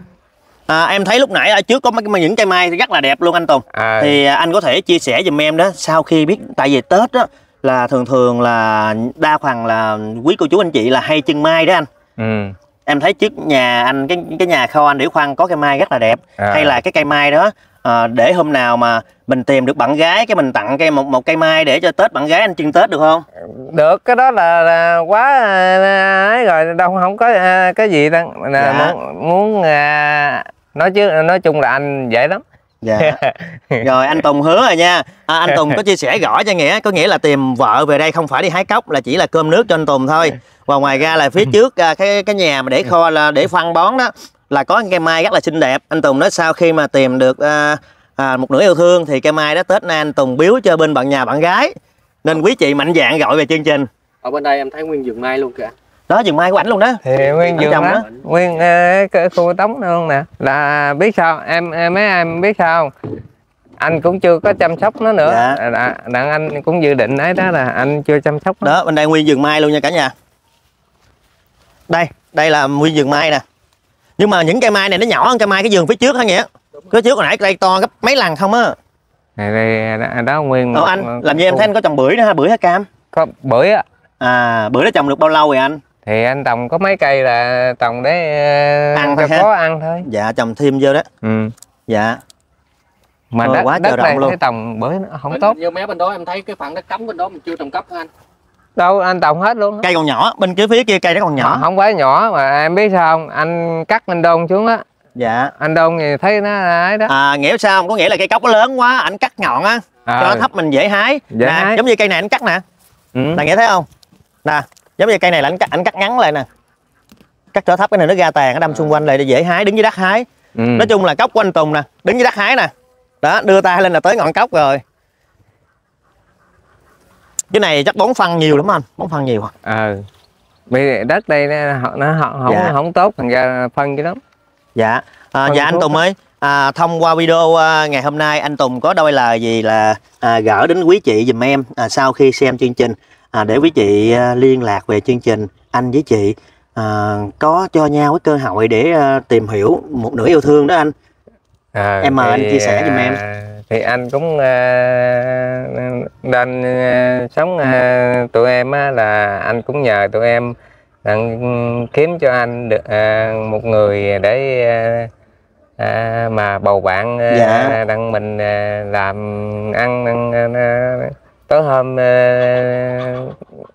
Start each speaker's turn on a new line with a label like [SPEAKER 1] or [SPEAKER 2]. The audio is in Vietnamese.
[SPEAKER 1] à, em thấy lúc nãy ở trước có những cây mai rất là đẹp luôn anh Tùng.
[SPEAKER 2] À,
[SPEAKER 1] thì à, anh có thể chia sẻ giùm em đó sau khi biết tại vì Tết đó là thường thường là đa phần là quý cô chú anh chị là hay trưng mai đó anh.
[SPEAKER 2] Ừ,
[SPEAKER 1] em thấy trước nhà anh cái cái nhà kho anh Điểu Khoan có cây mai rất là đẹp.
[SPEAKER 2] À,
[SPEAKER 1] hay là cái cây mai đó à, để hôm nào mà mình tìm được bạn gái cái mình tặng cây một một cây mai để cho tết bạn gái anh trưng tết được không?
[SPEAKER 2] Được cái đó là, là quá à, ấy rồi đâu không có à, cái gì đâu. Là
[SPEAKER 1] Dạ.
[SPEAKER 2] muốn muốn à, nói chứ nói chung là anh dễ lắm
[SPEAKER 1] dạ. Rồi anh Tùng hứa rồi nha. À, anh Tùng có chia sẻ rõ cho nghĩa có nghĩa là tìm vợ về đây không phải đi hái cốc là chỉ là cơm nước cho anh Tùng thôi. Và ngoài ra là phía trước à, cái cái nhà mà để kho là để phân bón đó là có cây mai rất là xinh đẹp. Anh Tùng nói sau khi mà tìm được à, à, một nửa yêu thương thì cây mai đó Tết nay anh Tùng biếu cho bên bạn nhà bạn gái. Nên quý chị mạnh dạn gọi về chương trình.
[SPEAKER 3] Ở bên đây em thấy nguyên vườn mai luôn kìa
[SPEAKER 1] đó vườn mai của ảnh luôn đó.
[SPEAKER 2] Thì nguyên vườn đó
[SPEAKER 1] đó.
[SPEAKER 2] nguyên cái khu tống đó luôn nè. Là biết sao em, em mấy em biết sao không? anh cũng chưa có chăm sóc nó nữa.
[SPEAKER 1] Dạ.
[SPEAKER 2] à, đặng anh cũng dự định ấy đó là anh chưa chăm sóc nó.
[SPEAKER 1] Đó bên đây nguyên vườn mai luôn nha cả nhà. Đây đây là nguyên vườn mai nè. Nhưng mà những cây mai này nó nhỏ hơn cây mai cái vườn phía trước hả nghĩa? Cái trước hồi nãy cây to gấp mấy lần không á?
[SPEAKER 2] Này đây đó, đó nguyên một-
[SPEAKER 1] anh làm gì em thấy anh có trồng bưởi nữa ha bưởi hay cam?
[SPEAKER 2] Có bưởi á.
[SPEAKER 1] À bưởi nó trồng được bao lâu rồi anh
[SPEAKER 2] thì anh trồng có mấy cây là trồng để ờ,
[SPEAKER 1] Ăn
[SPEAKER 2] cho có ăn thôi.
[SPEAKER 1] Dạ trồng thêm vô đó.
[SPEAKER 2] Ừ.
[SPEAKER 1] dạ.
[SPEAKER 2] Mà
[SPEAKER 1] Ờ,
[SPEAKER 2] đất,
[SPEAKER 1] quá
[SPEAKER 2] đất này
[SPEAKER 1] luôn.
[SPEAKER 2] thấy trồng bưởi nó không
[SPEAKER 3] Bên-
[SPEAKER 2] tốt.
[SPEAKER 3] như mé bên đó em thấy cái phần đất cấm bên đó mình chưa trồng cấp hả anh?
[SPEAKER 2] Đâu anh trồng hết luôn
[SPEAKER 1] cây còn nhỏ bên kia phía kia cây nó còn nhỏ.
[SPEAKER 2] Không phải nhỏ mà em biết sao không? Anh cắt anh đôn xuống á.
[SPEAKER 1] Dạ.
[SPEAKER 2] Anh đôn thì thấy nó ấy đó.
[SPEAKER 1] À nghĩa sao không? Có nghĩa là cây cốc nó lớn quá ảnh cắt ngọn á. Cho nó thấp mình dễ hái.
[SPEAKER 2] Dễ
[SPEAKER 1] nè
[SPEAKER 2] hái.
[SPEAKER 1] giống như cây này anh cắt nè.
[SPEAKER 2] Ừ.
[SPEAKER 1] là nghĩa thấy không? Nè giống như cây này là anh cắt anh cắt ngắn lại nè. Cắt cho thấp cái này nó ra tàn nó đâm xung quanh lại để dễ hái đứng dưới đất hái.
[SPEAKER 2] Ừ.
[SPEAKER 1] nói chung là cốc của anh Tùng nè đứng dưới đất hái nè. Đó đưa tay lên là tới ngọn cốc rồi. Cái này chắc bón phân nhiều lắm anh bón phân nhiều à.
[SPEAKER 2] Ờ. Giờ đất đây nó nó không
[SPEAKER 1] Dạ.
[SPEAKER 2] không tốt thành ra phân chứ lắm.
[SPEAKER 1] Dạ. À,
[SPEAKER 2] Phân
[SPEAKER 1] dạ anh Tùng
[SPEAKER 2] á.
[SPEAKER 1] ơi à, thông qua video à, ngày hôm nay anh Tùng có đôi lời gì là à, gửi đến quý chị dùm em à, sau khi xem chương trình à, để quý chị à, liên lạc về chương trình anh với chị à, có cho nhau cái cơ hội để à, tìm hiểu một nửa yêu thương đó anh
[SPEAKER 2] Ờ,
[SPEAKER 1] Em mời anh chia sẻ giùm em.
[SPEAKER 2] à, thì anh cũng à, đang à, sống à, tụi em á, là anh cũng nhờ tụi em đang kiếm cho anh được à, một người để à, à, mà bầu bạn à,
[SPEAKER 1] Dạ.
[SPEAKER 2] đặng mình à, làm ăn đặng, tối hôm à,